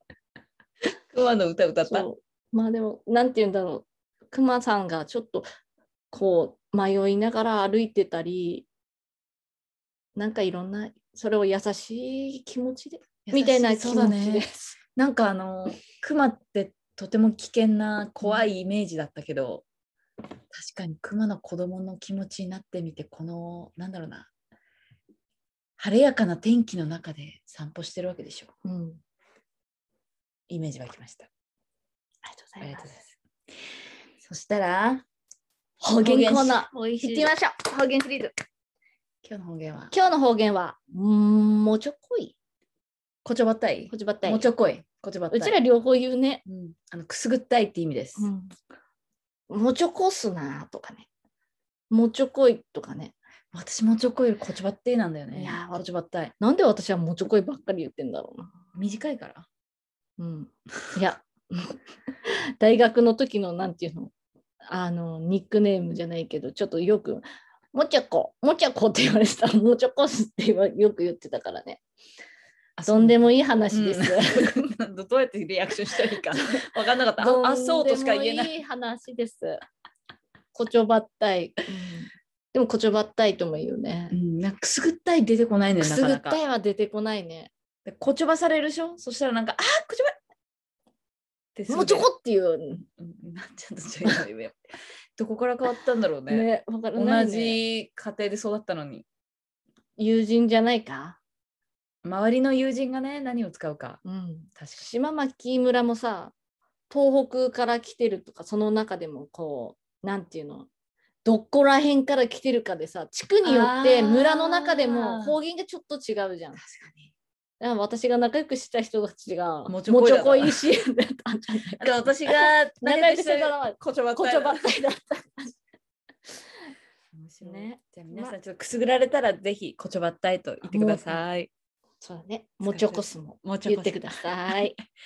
熊の歌歌ったそうまあでもなんて言うんだろう熊さんがちょっとこう迷いながら歩いてたりなんかいろんなそれを優しい気持ちで優しみたいな気そうだ持ちでねす。なんかあの熊ってとても危険な怖いイメージだったけど確かに熊の子供の気持ちになってみてこのなんだろうな晴れやかな天気の中で散歩してるわけでしょうん、イメージ湧きましたありがとうごあざりいまがとすうござい。ますそしたら方言コーナー。美味行ってみましょう。方言シリーズ。今日の方言は今日の方言は、うーんもちょこい。こちょばったいこちばったい。もちょこいこちょばったいうちら両方言うね。うん、あのくすぐったいって意味です、もちょこすなとかね。もちょこいとかね。私もちょこよりこちばってえなんだよね。いやーこちばったい。なんで私はもちょこいばっかり言ってんだろうな。短いから。うん、いや 大学の時のなんていうのあのニックネームじゃないけどちょっとよく「もちゃこもちゃこ」って言われてた「もちゃこす」って言わよく言ってたからね遊んでもいい話です、うん どうやってリアクションしたらい いか分かんなかった。どんでもあ、あそうとしか言えない。いい話ですこちょばったい、でもこちょばったいとも言うよねうん、なんかくすぐったい出てこないんだくよなすかぐなっかたいは出てこないねでこちょばされるでしょそしたらなんか、あーこちょばいってすぐもちょこっていううんなっちゃったちょっと今どこから変わったんだろうね。ねわからないね同じ家庭で育ったのに。友人じゃないか、周りの友人がね、何を使うか。うん、確か島牧村もさ東北から来てるとかその中でもこうなんていうのどこら辺から来てるかでさ地区によってあー村の中でも方言がちょっと違うじゃん。だかに。ら私が仲良くした人たちがもちょこいだからいしあだから私 が仲良くしてたのはこちょばこちょばったりだった。面白いねじゃあ皆さんちょっとくすぐられたらぜひこちょばったいと言ってください。そうだね。もちょこすももうちょ言こってください。